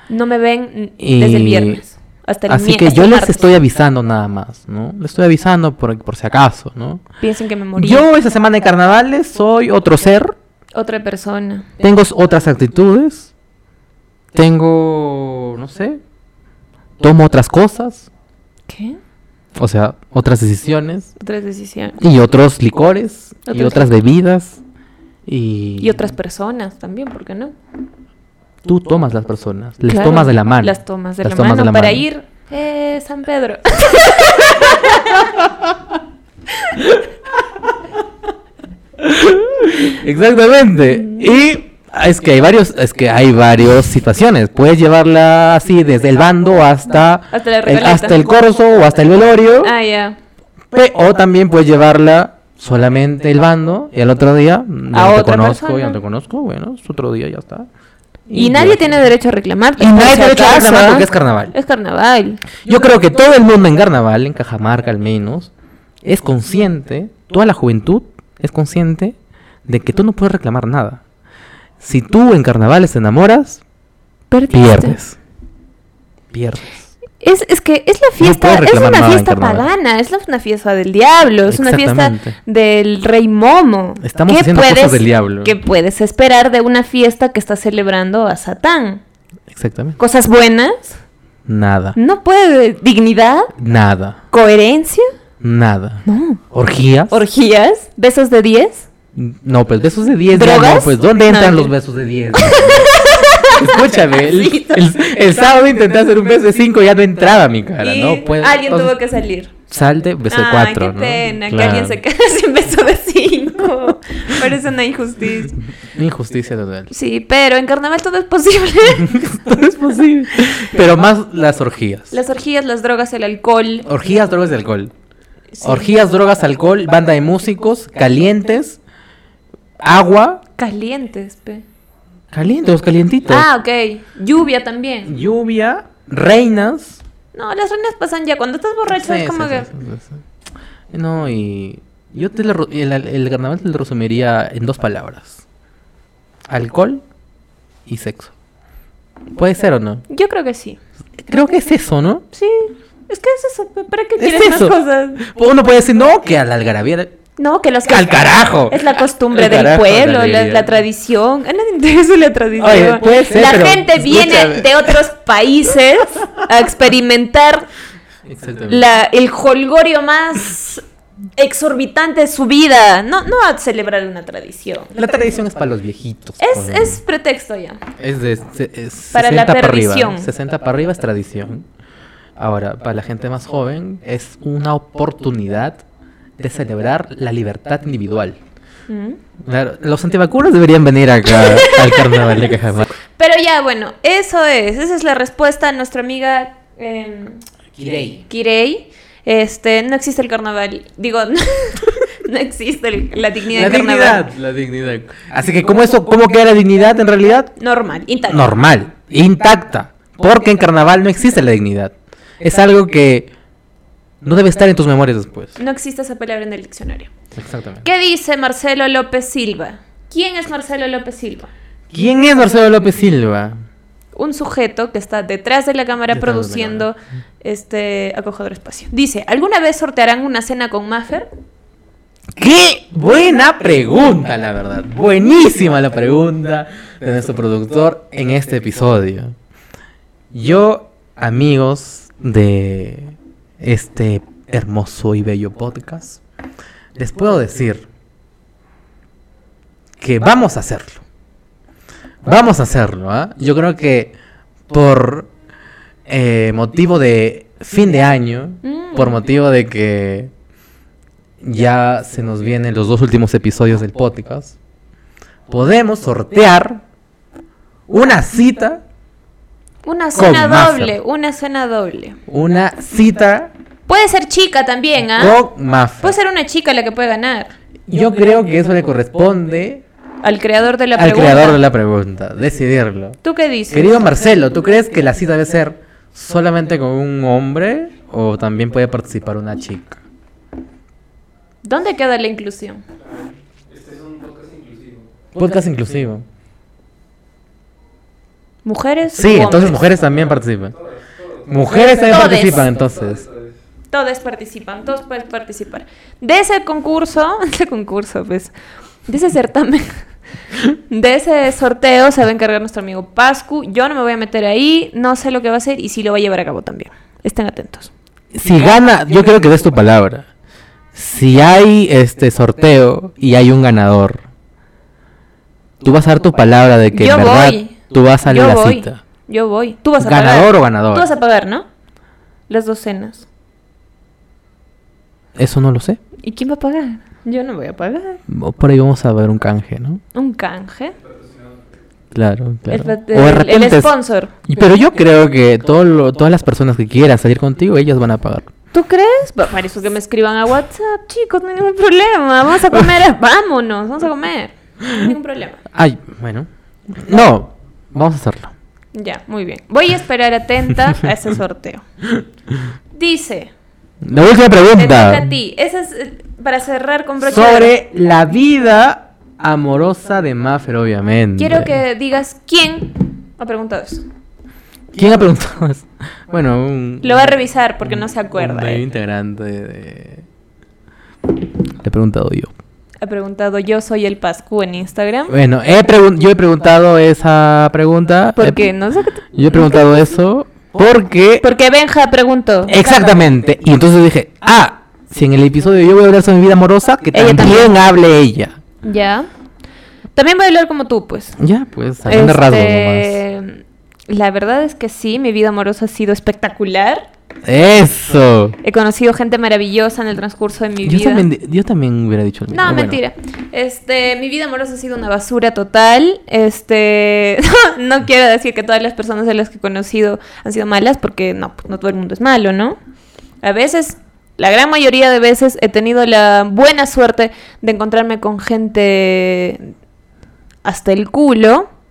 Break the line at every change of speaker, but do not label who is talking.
No me ven
Y-
desde el viernes hasta el
así
mier-
que
hasta
yo
el
les
martes.
estoy avisando nada más, ¿no? Les estoy avisando por, por si acaso, ¿no?
Piensen que me morí.
Yo esa semana de carnavales soy otro ser.
Otra persona.
Tengo otras actitudes. Tengo, no sé. Tomo otras cosas.
¿Qué?
O sea, otras decisiones.
Otras decisiones.
Y otros licores. Y
Otros
otras bebidas. Y,
Y otras personas también, ¿por qué no?
Tú tomas las personas. Les
Claro,
tomas de la mano.
Las tomas de,
las
la,
tomas
mano
de la
para
mano.
ir eh, San Pedro.
Exactamente.
Mm.
Y es que hay varios, es que hay varias situaciones. Puedes llevarla así desde el bando hasta,
Hasta la
el,
Recoleta.
hasta el corso o hasta el velorio.
ah, pues, ya.
Pe- o también puedes llevarla solamente el bando y al otro día mm,
A
ya no te
otra
conozco,
persona.
ya no te conozco, bueno, es otro día ya está.
Y, nadie
ya.
tiene derecho a reclamar.
Y nadie tiene derecho a reclamar porque es carnaval.
¿ah? Es carnaval.
Yo creo que todo el mundo en carnaval, en Cajamarca al menos, es consciente, toda la juventud es consciente de que tú no puedes reclamar nada. Si tú en carnavales te enamoras,
Perdiste.
pierdes. Pierdes.
Es, es que es la fiesta,
puedes
es
reclamar
una
nada en
fiesta
carnaval.
pagana, es la- una fiesta del diablo, es una fiesta
Exactamente.
del rey momo.
Estamos
¿Qué
haciendo cosas del diablo.
¿Qué puedes esperar de una fiesta que está celebrando a Satán?
Exactamente.
¿Cosas buenas?
Nada.
¿No puede? ¿Dignidad?
Nada.
¿Coherencia?
Nada.
No.
Orgías.
¿Orgías? ¿Besos de 10?
No, pues besos de 10. ya
¿Drogas?
No, pues ¿dónde
No,
entran
no.
los besos de 10? Escúchame, el, el- el sábado intenté hacer un beso de 5 ya no entraba mi cara,
Y
¿no? Pues,
alguien
entonces,
tuvo que salir.
Salte, beso de
Ay,
4.
qué pena, que alguien se quede sin beso de 5. Parece una injusticia.
Injusticia total.
Sí, pero en carnaval todo es posible.
Todo es posible. Pero más las orgías.
Las orgías, las drogas, el alcohol.
Orgías, drogas y alcohol.
Sí.
Orgías, drogas, alcohol, banda de músicos, calientes, agua.
Calientes, pe.
Calientes, los calientitos.
Ah, ok. Lluvia también.
Lluvia, reinas.
No, las reinas pasan ya. Cuando estás borracho
Sí,
es como
sí,
que.
sí, sí, sí, sí. No, y yo te lo ru- el, el carnaval te lo resumiría en dos palabras. Alcohol y sexo. ¿Puede ser o no?
Yo creo que sí.
Creo que es eso, ¿no?
Sí. Es que es eso. pe. ¿Para qué
Es
quieres más
eso.
cosas?
Uno puede decir, no, que a la algarabía...
No, que los
¡Al carajo!
Es la costumbre
Al
del
carajo,
pueblo,
dale,
la,
ya.
la tradición. A nadie le interesa la tradición.
Oye, puede ser,
la
pero
gente viene
escúchame.
de otros países a experimentar
Exactamente.
la, el holgorio más exorbitante de su vida. No, no a celebrar una tradición.
La tradición es para los viejitos.
Es,
joder.
es pretexto ya.
Es de se- es
Para la
60 para arriba.
perdición.
60 para arriba es tradición. Ahora, para la gente más joven, es una oportunidad de celebrar la libertad individual.
Mm.
Claro, los antivacunas deberían venir acá al carnaval de Cajamarca.
Pero ya, bueno, eso es. Esa es la respuesta a nuestra amiga em, Kirei. Este, no existe el carnaval. Digo, no, existe el- la dignidad
La
del carnaval.
dignidad, la dignidad. Así que, ¿cómo, eso, ¿cómo queda la dignidad en realidad?
Normal, intacto.
Normal, intacta. Porque en carnaval no existe la dignidad. Es algo que no debe estar en tus memorias después.
No existe esa palabra en el diccionario.
Exactamente.
¿Qué dice Marcelo López Silva? ¿Quién es Marcelo López Silva?
¿Quién es Marcelo López Silva?
Un sujeto que está detrás de la cámara
Detrás de la
produciendo este acogedor espacio. Dice, ¿alguna vez sortearán una cena con Maffer?
¡Qué buena pregunta, la verdad! Buenísima la pregunta de nuestro productor en este episodio. Yo, amigos de este hermoso y bello podcast, les puedo decir que vamos a hacerlo. Vamos a hacerlo, ¿ah? Yo creo que por eh, motivo de fin de año,
Mm.
por motivo de que ya se nos vienen los dos últimos episodios del podcast, podemos sortear una cita,
Una
Con
cena
Maffer.
doble, una cena doble.
una cita
Puede ser chica también, ¿ah?
con Maffer.
Puede ser una chica la que puede ganar.
Yo creo que eso le corresponde
Al creador de la
al
pregunta.
creador de la pregunta, decidirlo.
¿Tú qué dices?
Querido Marcelo, ¿tú crees que la cita debe ser solamente con un hombre o también puede participar una chica?
¿Dónde queda la inclusión?
Este es un podcast inclusivo.
Podcast inclusivo.
¿Mujeres?
Sí,
u
entonces
hombres?
mujeres también participan.
Todas, todas.
Mujeres también
Todes.
participan entonces.
Todas.
Todos participan, todos pueden participar. De ese concurso, de ese concurso, pues, de ese certamen, de ese sorteo se va a encargar nuestro amigo Pascu. Yo no me voy a meter ahí, no sé lo que va a hacer y si lo va a llevar a cabo también. Estén atentos.
Si gana, yo creo que des tu palabra. Si hay este sorteo y hay un ganador, tú vas a dar tu palabra de que
Yo
en verdad
voy.
tú vas a
yo
la
voy,
cita.
yo voy. Tú vas a
¿Ganador
pagar.
o ganador?
Tú vas a pagar, ¿no? Las docenas.
Eso no lo sé.
¿Y quién va a pagar? Yo no voy a pagar.
Por ahí vamos a ver un canje, ¿no?
Un canje.
Claro,
El,
claro.
pat-
O de
el- el
repente es-
sponsor.
Y- Pero yo creo que todo lo- todas las personas que quieran salir contigo, ellas van a pagar.
¿Tú crees? Pa- Para eso que me escriban a WhatsApp, chicos, no hay ningún problema. Vamos a comer, vámonos, vamos a comer. Ningún problema.
Ay, bueno. No, vamos a hacerlo.
Ya, muy bien. Voy a esperar atenta a ese sorteo. Dice,
La última
te toca
pregunta.
a ti. Esa es eh, para cerrar con broche. de oro.
Sobre la vida amorosa de Maffer, obviamente.
Quiero que digas quién ha preguntado eso.
¿Quién ha preguntado eso? Bueno, un...
Lo va a revisar porque no se acuerda,
Un
eh.
integrante de... Le he preguntado yo.
Ha preguntado, yo soy el Pascu en Instagram.
Bueno, eh, he pregun- yo he preguntado esa pregunta. He-
Porque no sé qué te-
Yo he preguntado eso porque...
Porque Benja preguntó.
eh, Exactamente. Y entonces dije, ah, si en el episodio yo voy a hablar sobre mi vida amorosa, que
Ella
también,
también.
hable ella.
Ya. También voy a hablar como tú, pues.
Ya, pues, a grandes rasgos nomás.
Este, La verdad es que sí, mi vida amorosa ha sido espectacular.
Eso.
He conocido gente maravillosa en el transcurso de mi
Yo
vida.
también, di- yo también hubiera dicho el mismo.
No,
Bueno,
mentira. Este, mi vida amorosa ha sido una basura total. Este, no quiero decir que todas las personas a las que he conocido han sido malas, porque no, pues, no todo el mundo es malo, ¿no? A veces, la gran mayoría de veces, he tenido la buena suerte de encontrarme con gente hasta el culo